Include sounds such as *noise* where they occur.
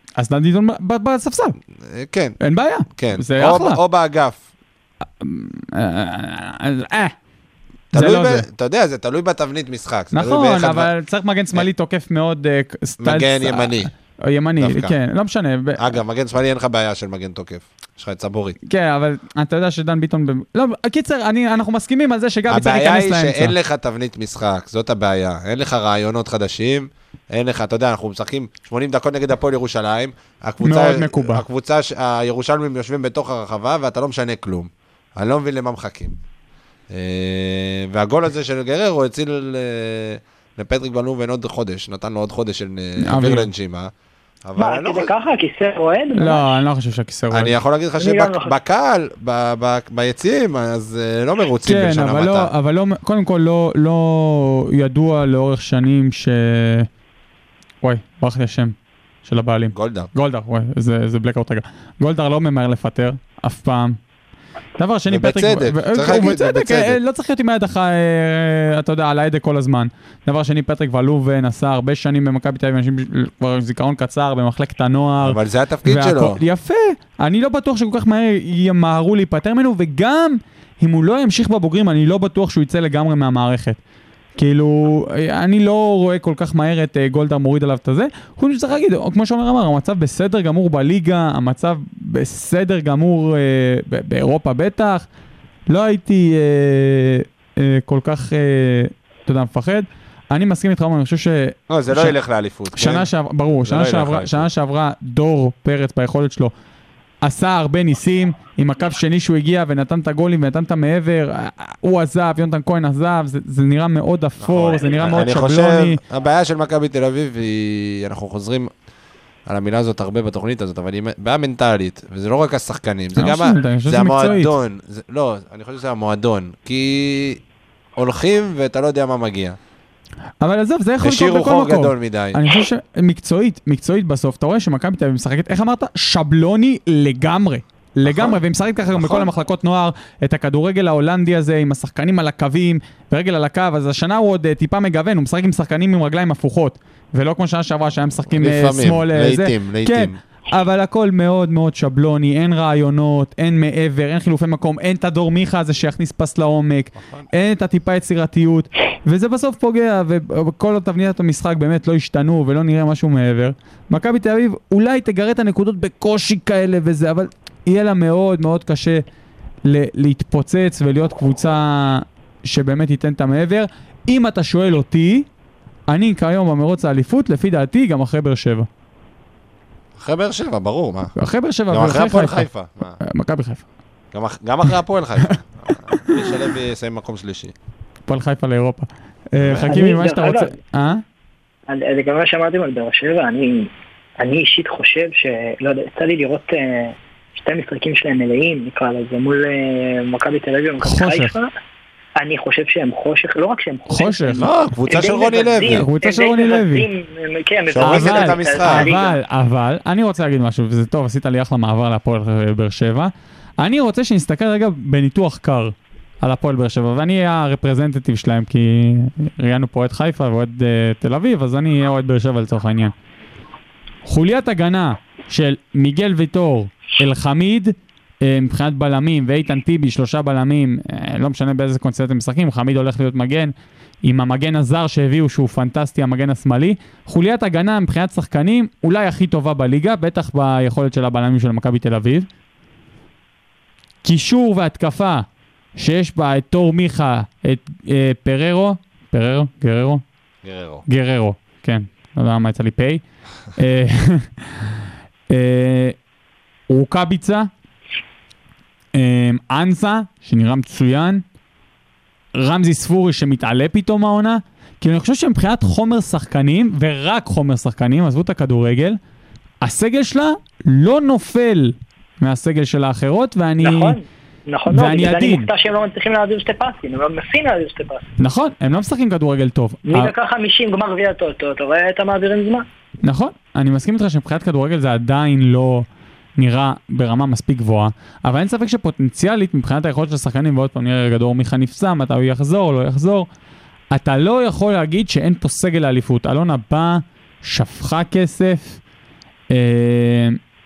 אז דן ביטון ב- ב- בספסל, אה, כן, אין בעיה. כן. זה או- אחלה. או באגף. אה, זה תלוי לא ב- זה. אתה יודע, זה תלוי בתבנית משחק. זה תלוי נכון, באחד אבל צריך מגן שמאלי תוקף מאוד אה, ק- מה- סטייל... מגן אה, ימני. או ימני, דווקא. אה, כן, לא משנה. ב- אגב, מגן שמאלי אין לך בעיה של מגן תוקף. יש לך את סבורי. כן, אבל אתה יודע שדן ביטון... ב- לא, קיצר, אני- אנחנו מסכימים על זה שגבי צריך הבעיה להיכנס היא לאמצע. שאין לך תבנית משחק, זאת הבעיה. אין לך רעיונות חדשים, אין לך, אתה יודע, אנחנו משחקים 80 דקות נגד הפועל ירושלים. הקבוצה, מאוד מקובע. הקבוצה, ש- הירושלמים יושבים בתוך הרחבה ואתה לא משנה כלום. אני לא מבין למה מחכים. אה, והגול הזה של גררו הציל אה, לפטריק בנובן עוד חודש, נתן לו עוד חודש של אה, אוויר. אוויר לנשימה. אבל מה, אני לא כדי חושב- ככה? הכיסא רועד? לא, אני לא חושב שהכיסא רועד. אני יכול להגיד לך אני גם לא חושב. שבקהל, ב- ב- ביציעים, אז אה, לא מרוצים כן, בלשון אבל לא, המעטה. אבל לא, קודם כל לא, לא ידוע לאורך שנים ש... וואי, ברח לי השם של הבעלים. גולדהר. גולדהר, וואי, איזה, איזה בלקאוט רגע. גולדהר לא ממהר לפטר, אף פעם. דבר שני, ובצדק, פטריק... צריך אה, להגיד, ובצדק, ובצדק. אה, לא צריך להיות עם היד אחת, אה, אתה יודע, על ההדק כל הזמן. דבר שני, פטריק ולובן עשה הרבה שנים במכבי תל אביב, אנשים כבר עם זיכרון קצר, במחלקת הנוער. אבל זה התפקיד שלו. והכל- יפה, אני לא בטוח שכל כך מהר ימהרו להיפטר ממנו, וגם אם הוא לא ימשיך בבוגרים, אני לא בטוח שהוא יצא לגמרי מהמערכת. כאילו, אני לא רואה כל כך מהר את אה, גולדה מוריד עליו את הזה. חוץ מזה צריך להגיד, כמו שאומר אמר, המצב בסדר גמור בליגה, המצב בסדר גמור אה, ב- באירופה בטח. לא הייתי אה, אה, כל כך, אה, אתה יודע, מפחד. אני מסכים איתך, עומר, אני חושב ש... לא, זה לא ש- ילך לאליפות. שנה כן? שעברה, ברור, זה שנה לא ילך שעברה, לאליפות. שנה שעברה דור פרץ ביכולת שלו עשה הרבה ניסים עם הקו שני שהוא הגיע ונתן את הגולים ונתן את המעבר, אה, הוא עזב, יונתן כהן עזב, זה, זה נראה מאוד אפור, זה נראה מאוד נכון. אני שבלוני. חושב, הבעיה של מכבי תל אביב היא, אנחנו חוזרים על המילה הזאת הרבה בתוכנית הזאת, אבל היא בעיה מנטלית, וזה לא רק השחקנים, זה אני גם חושב ה- שזה- אני חושב זה שזה מקצועית. המועדון. זה- לא, אני חושב שזה המועדון, כי הולכים ואתה לא יודע מה מגיע. אבל עזוב, זה יכול לקרות השאירו בכל חור מקום. גדול מדי. אני חושב שמקצועית, מקצועית בסוף, אתה רואה שמכבי תל אביב משחקת, איך אמרת? שבלוני לגמרי. נכון. לגמרי, והיא משחקת ככה גם בכל המחלקות נוער, את הכדורגל ההולנדי הזה עם השחקנים על הקווים, ורגל על הקו, אז השנה הוא עוד אה, טיפה מגוון, הוא משחק עם שחקנים עם רגליים הפוכות, ולא כמו שנה שעברה שהיה משחקים אה, לפעמים, שמאל, אה, זה. לעיתים, לעיתים. כן, אבל הכל מאוד מאוד שבלוני, אין רעיונות, אין מעבר, אין חילופי מקום, אין את הדור מיכה הזה שיכניס פס לעומק, אין את הטיפה יצירתיות, וזה בסוף פוגע, וכל עוד תבניות המשחק באמת לא השתנו ולא נראה משהו מעבר. מכבי תל אביב אולי תגרד את הנקודות בקושי כאלה וזה, אבל יהיה לה מאוד מאוד קשה ל- להתפוצץ ולהיות קבוצה שבאמת תיתן את המעבר. אם אתה שואל אותי, אני כיום במרוץ האליפות, לפי דעתי, גם אחרי באר שבע. אחרי באר שבע, ברור, מה? אחרי באר שבע גם אחרי ואחרי הפועל חיפה. חיפה. מה? אה, מכבי חיפה. גם אח- גם אחרי הפועל *laughs* חיפה. מישל לוי יסיים מקום שלישי. הפועל חיפה לאירופה. אה, חכים אני, עם מה דרך שאתה רוצה. אגב, אה? על- לגבי מה שאמרתם על באר שבע, אני, אני אישית חושב ש... לא יודע, יצא לי לראות אה, שתי משחקים שלהם מלאים, נקרא לזה, מול אה, מכבי תל אביב ומכבי חושך. חיפה. אני חושב שהם חושך, לא רק שהם חושך. חושך. לא, קבוצה הם די של רוני לוי. מבזים, קבוצה הם של די רוני לוי. מבזים, הם- כן, מבזים שהורסת את הליגה. המשחק. הליגה. אבל, אבל, אני רוצה להגיד משהו, וזה טוב, עשית לי אחלה מעבר להפועל אה, באר שבע. אני רוצה שנסתכל רגע בניתוח קר על הפועל באר שבע, ואני אהיה הרפרזנטטיב שלהם, כי ראיינו פה אוהד חיפה ואוהד אה, תל אביב, אז אני אהיה אוהד באר שבע לצורך העניין. חוליית הגנה של מיגל ויטור, אלחמיד, אה, מבחינת בלמים, ואיתן טיבי, שלושה בלמים, אה, לא משנה באיזה קונסטנט הם משחקים, חמיד הולך להיות מגן, עם המגן הזר שהביאו שהוא פנטסטי, המגן השמאלי. חוליית הגנה מבחינת שחקנים, אולי הכי טובה בליגה, בטח ביכולת של הבלמים של מכבי תל אביב. קישור והתקפה, שיש בה את תור מיכה, את אה, פררו, פררו? גררו? גררו. גררו, כן, לא יודע למה יצא לי פיי. אה, אה, רוקאביצה, אה, אנסה, שנראה מצוין, רמזי ספורי שמתעלה פתאום העונה, כי אני חושב שמבחינת חומר שחקנים, ורק חומר שחקנים, עזבו את הכדורגל, הסגל שלה לא נופל מהסגל של האחרות, ואני... נכון, נכון מאוד, ואני בגלל זה אני עדין. מופתע שהם לא מצליחים להעביר שתי פסים, הם לא מנסים להעביר שתי פסים. נכון, הם לא משחקים כדורגל טוב. אה, מדקה 50 גמר גביע הטוטו, אתה רואה את המעבירים זמן? נכון, אני מסכים איתך שמבחינת כדורגל זה עדיין לא נראה ברמה מספיק גבוהה, אבל אין ספק שפוטנציאלית מבחינת היכולת של השחקנים, ועוד פעם נראה רגע דור מיכה נפסע, מתי הוא יחזור, לא יחזור, אתה לא יכול להגיד שאין פה סגל לאליפות. אלונה באה, שפכה כסף, אה,